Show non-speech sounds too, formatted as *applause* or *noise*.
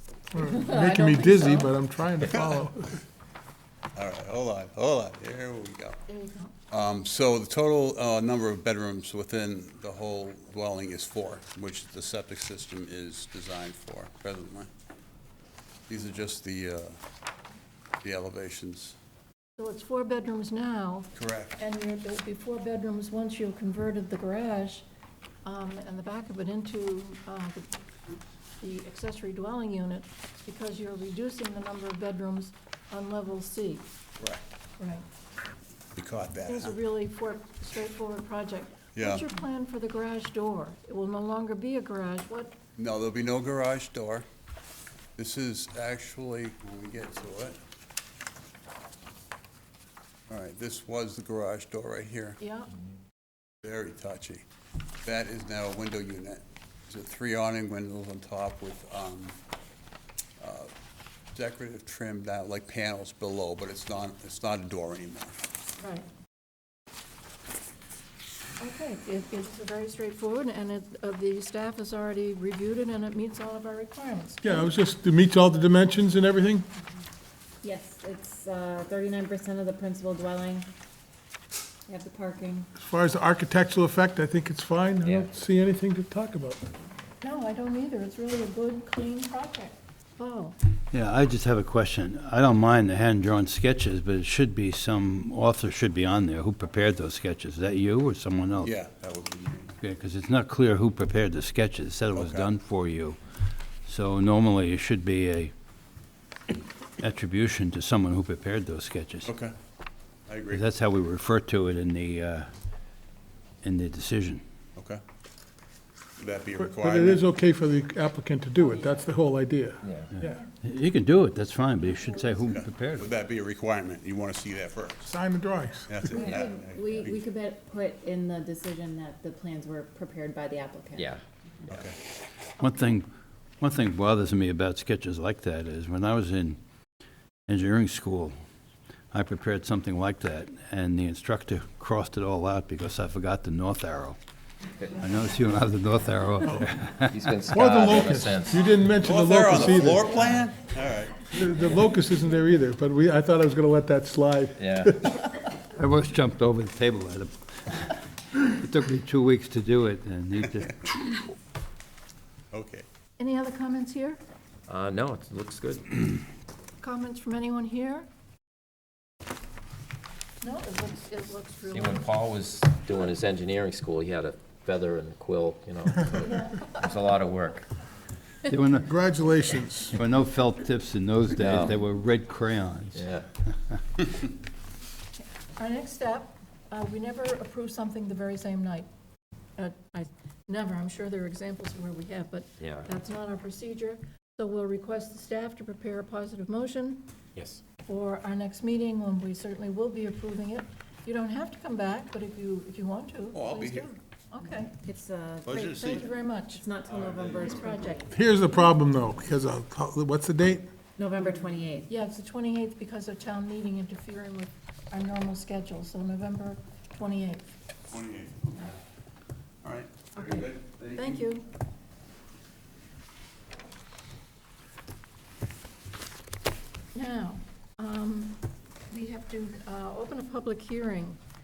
Making me dizzy, but I'm trying to follow. All right, hold on, hold on, here we go. Um, So the total uh, number of bedrooms within the whole dwelling is four, which the septic system is designed for presently. These are just the, uh, the elevations. So it's four bedrooms now, Correct. and there there will be four bedrooms once you've converted the garage um, and the back of it into uh, the- the accessory dwelling unit, because you're reducing the number of bedrooms on level C. Correct. Right. You caught that, It's a huh? really for- straightforward project. Yeah. What's your plan for the garage door? It will no longer be a garage. What, No, there'll be no garage door. This is actually, when we get to it. All right, this was the garage door right here. yeah, Very touchy. That is now a window unit. There's a three awning windows on top with um, uh, decorative trim that, like panels below, but it's not, it's not a door anymore. right. Okay, it- it's very straightforward, and it, uh, the staff has already reviewed it, and it meets all of our requirements. Yeah, it was just, it meets all the dimensions and everything? Yes, it's uh, thirty-nine percent of the principal dwelling. You have the parking. As far as the architectural effect, I think it's fine. I Yeah. don't see anything to talk about. No, I don't either. It's really a good, clean project. Oh, Yeah, I just have a question. I don't mind the hand-drawn sketches, but it should be some author should be on there. Who prepared those sketches? Is that you or someone else? Yeah, that would be, Because it's not clear who prepared the sketches. It said it was Okay. done for you. So normally, it should be a attribution to someone who prepared those sketches. okay. I agree. 'Cause That's how we refer to it in the, uh, in the decision. Okay. Would that be a But but it is requirement? okay for the applicant to do it, that's the whole idea. Yeah. You can do it, that's fine, but you should say who prepared Would it. that be a requirement? You want to see that first? Sign the drawings. That's it. That- We, we could bet- put in the decision that the plans were prepared by the applicant. Yeah. Okay. One thing, one thing bothers me about sketches like that is when I was in engineering school, I prepared something like that, and the instructor crossed it all out because I forgot the north arrow. I noticed you don't have the north arrow up there. *laughs* He's been Or the scarred ever locust. since. You didn't mention the Well, if they're on locust the floor either. plan? All right. The the locust isn't there either, but we, I thought I was going to let that slide. Yeah. I almost jumped over the table at him. It took me two weeks to do it, and he just, Okay. any other comments here? *laughs* Uh, no, it looks good. Comments from anyone here? No, it looks, it looks See, really, when Paul was doing his engineering school, he had a feather and a quill, you *laughs* know. It was a lot of work. there were no, Congratulations. there were no felt tips in those No. days. They were red crayons. Yeah. our next step, uh, we never approve something the very same night. Uh, I, never, I'm sure there are examples where we have, but Yeah. that's not our procedure. So we'll request the staff to prepare a positive motion Yes. for our next meeting, when we certainly will be approving it. You don't have to come back, but if you, if you want to, Oh, I'll be please do. here. Okay, It's, uh, Pleasure to see thank you you. very much. it's not till November, This project, Here's the problem, though, because of, what's the date? November twenty-eighth. yeah, it's the 28th because of town meeting interfering with our normal schedule, so November 28th. Twenty-eight. All right. Very Okay. good. Thank you. Now, um, we have to uh, open a public hearing